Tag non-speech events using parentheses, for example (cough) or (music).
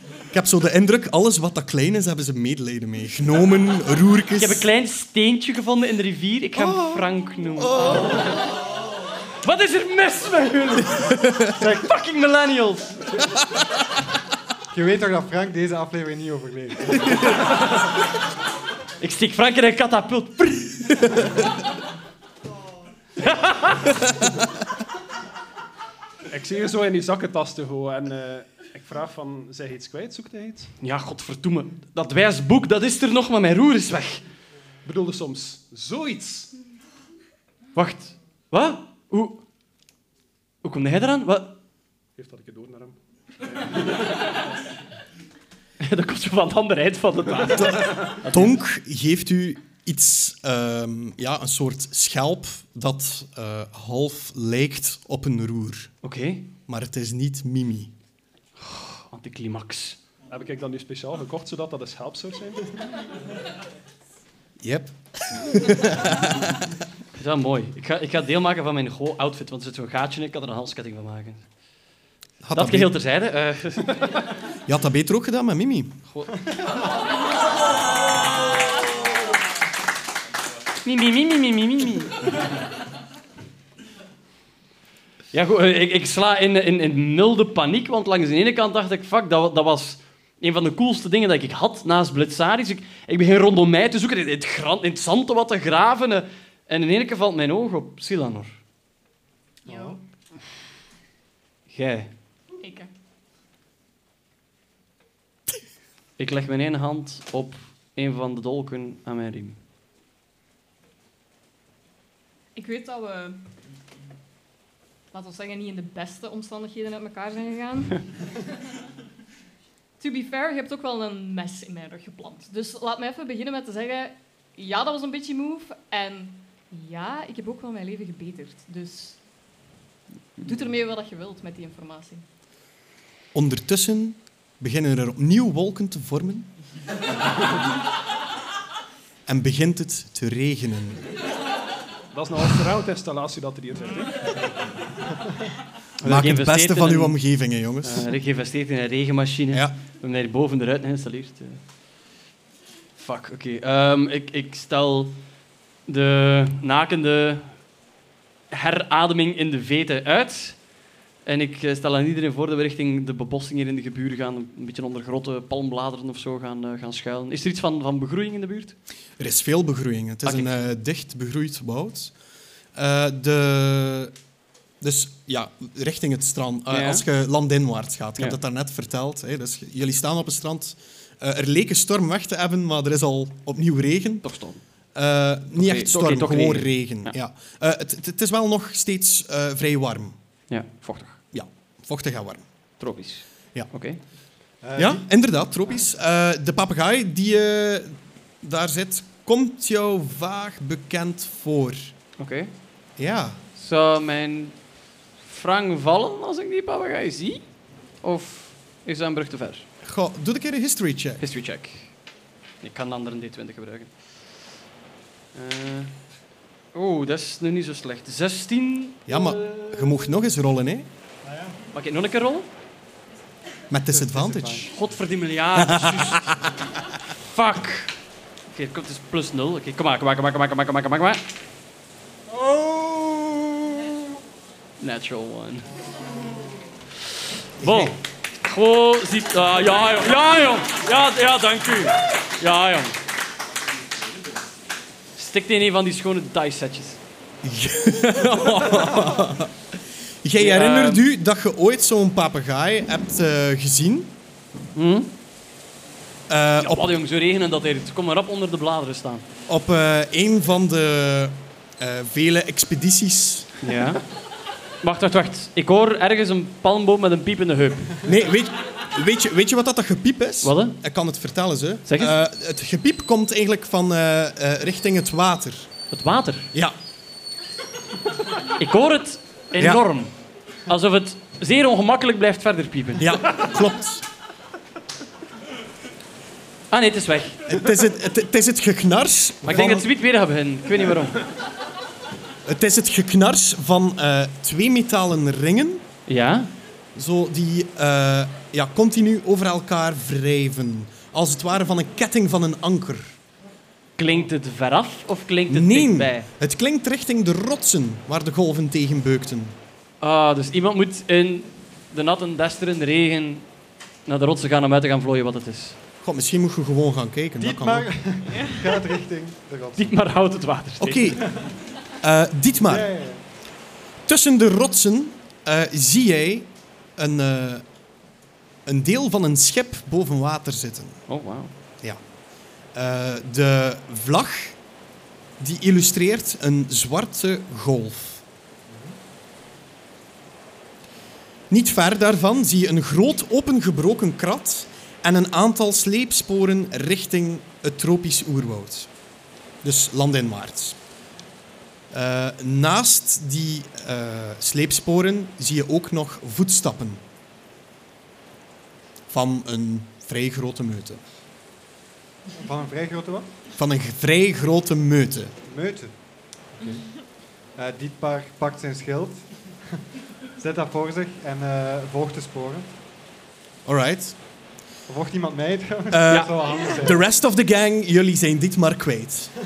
Ik heb zo de indruk, alles wat dat klein is, hebben ze medelijden mee. Genomen, roerkes. Ik heb een klein steentje gevonden in de rivier. Ik ga hem Frank noemen. Wat is er mis met jullie? Zeg, fucking millennials. Je weet toch dat Frank deze aflevering niet overleeft? Ik steek Frank in een katapult. Prrr. Ik zie je zo in die zakkentas te gooien en eh, ik vraag van, zeg je iets kwijt? Zoekt hij iets? Ja, godverdomme. Dat wijs boek, dat is er nog, maar mijn roer is weg. Ik bedoelde soms zoiets. Wacht. Wat? Hoe... Hoe kom jij eraan? Wat? (laughs) Heeft dat ik het door naar hem? Dat komt zo van het andere eind van de tafel. Tonk geeft u iets, ehm, ja, een soort schelp dat eh, half lijkt op een roer. Oké. Maar het is niet Mimi. Anticlimax. Heb ik dan nu speciaal gekocht, zodat dat een help zou zijn? Yep. Ik vind Dat is mooi. Ik ga, ik ga deel maken van mijn go-outfit, want er zit zo'n gaatje in. Ik kan er een halsketting van maken. Had dat dat geheel be- terzijde. eh, (laughs) Je had dat beter ook gedaan met Mimi. Mimi, mimi, mimi, mimi. Ja, goed, eh, ik, ik sla in, in, in milde paniek, want langs de ene kant dacht ik, fuck, dat, wa- dat was een van de coolste dingen dat ik had naast Blitzaris. Ik, ik begin rondom mij te zoeken, in het, gran, in het zand te wat te graven. eh, En in één keer valt mijn oog op Silanor. Ja, Jij. eh, ik. Ik leg mijn ene hand op een van de dolken aan mijn riem. Ik weet dat we, laten we zeggen, niet in de beste omstandigheden uit elkaar zijn gegaan. to be fair, je hebt ook wel een mes in mijn rug geplant. Dus laat me even beginnen met te zeggen, ja, dat was een beetje move. En ja, ik heb ook wel mijn leven gebeterd. Dus doe ermee wat je wilt met die informatie. Ondertussen beginnen er opnieuw wolken te vormen. en begint het te regenen. Dat is nou een verhoudinstallatie dat er hier zit. Hè? Maak het geïnvesteerd beste in van uw een- omgeving, hè, jongens. Eh, Rick geïnvesteerd in een regenmachine. Ja. We hebben daar boven de ruiten geïnstalleerd. eh. Fuck, oké. Ehm, ik, ik stel de nakende herademing in de veten uit. En ik eh, stel aan iedereen voor dat we richting de bebossing hier in de gebuur gaan. Een beetje onder grote palmbladeren of zo gaan, eh, gaan schuilen. Is er iets van, van begroeiing in de buurt? Er is veel begroeiing. Het is Ah, een eh, dicht begroeid woud. Eh, de, dus ja, richting het strand. Eh, Ja. Als je landinwaarts gaat. Ik heb Ja. dat daarnet verteld. Hè. Dus jullie staan op het strand. Eh, er leek een storm weg te hebben, maar er is al opnieuw regen. Toch stom. Eh, niet Toch re- echt storm, toch- toch gewoon regen. regen. Ja. ja. Eh, het, het- het is wel nog steeds eh, vrij warm. Ja, vochtig. Ja, vochtig en warm. Tropisch. Ja. Oké. Eh, Ja, inderdaad, tropisch. Eh, de papegaai die eh, daar zit, komt jou vaag bekend voor. Oké. Ja. Zou mijn frang vallen als ik die papegaai zie? Of is dat een brug te ver? Goh, doe een keer een history check. History check. Ik kan de andere een D20 gebruiken. Eh, Oeh, dat is nu niet zo slecht. 16. Ja, maar je mocht nog eens rollen, hè? Mag ik nog een keer rollen? Met (laughs) disadvantage. Godverdomme, ja. dat is juist. (laughs) Fuck. Oké, komt het is plus 0. Oké, kom maar, kom maar, kom maar, kom maar, kom maar, kom maar, kom maar, kom maar. Oh. Natural one. Bon. Gewoon ziet... ah, ja, jong. Ja, jong. Ja, ja, dank u. Ja, jong. Stikt in een van die schone dice setjes. Jij Ja. herinnert u dat je ooit zo'n papegaai hebt eh, gezien? Hm? Eh, Ja, op wat jong, zo regenen dat hier. Het komt maar op onder de bladeren staan. op eh, een van de eh, vele expedities. Ja. Wacht, wacht, wacht. Ik hoor ergens een palmboom met een piepende heup. Nee, weet, weet, je, weet je wat dat, dat gepiep is? Wat, hè? Ik kan het vertellen, ze. Zeg eens. Eh, het gepiep komt eigenlijk van eh, eh, richting het water. Het water. Ja. Ik hoor het enorm. Alsof het zeer ongemakkelijk blijft verder piepen. Ja, klopt. Ah nee, het is weg. Het is het, het, het is het geknars. Maar ik van- denk dat ze niet weer gaan beginnen. Ik weet niet waarom. Het is het geknars van eh, twee metalen ringen, Ja? zo die eh, ja, continu over elkaar wrijven. Als het ware van een ketting van een anker. Klinkt het veraf of klinkt het dichtbij? het klinkt richting de rotsen waar de golven tegen beukten. Ah, dus iemand moet in de natte, desterende regen naar de rotsen gaan om uit te gaan vlooien wat het is. God, misschien moet je gewoon gaan kijken. dat kan Dietmar ook. gaat richting de rotsen. Diep maar houdt het water Oké, steek. Eh, Dietmar. Ja, ja, ja. Tussen de rotsen eh, zie jij een, eh, een deel van een schip boven water zitten. Oh, wauw. Eh, de vlag die illustreert een zwarte golf. Niet ver daarvan zie je een groot opengebroken krat en een aantal sleepsporen richting het tropisch oerwoud. Dus landinwaarts. Eh, naast die eh, sleepsporen zie je ook nog voetstappen van een vrij grote meute. Van een vrij grote wat? Van een vrij grote meute. Meute. Eh, Dietmar pakt zijn schild, (laughs) zet dat voor zich en eh, volgt de sporen. Alright. Volgt iemand mee trouwens? Eh, Dat zou wel handig zijn. The rest of the gang, jullie zijn dit maar kwijt.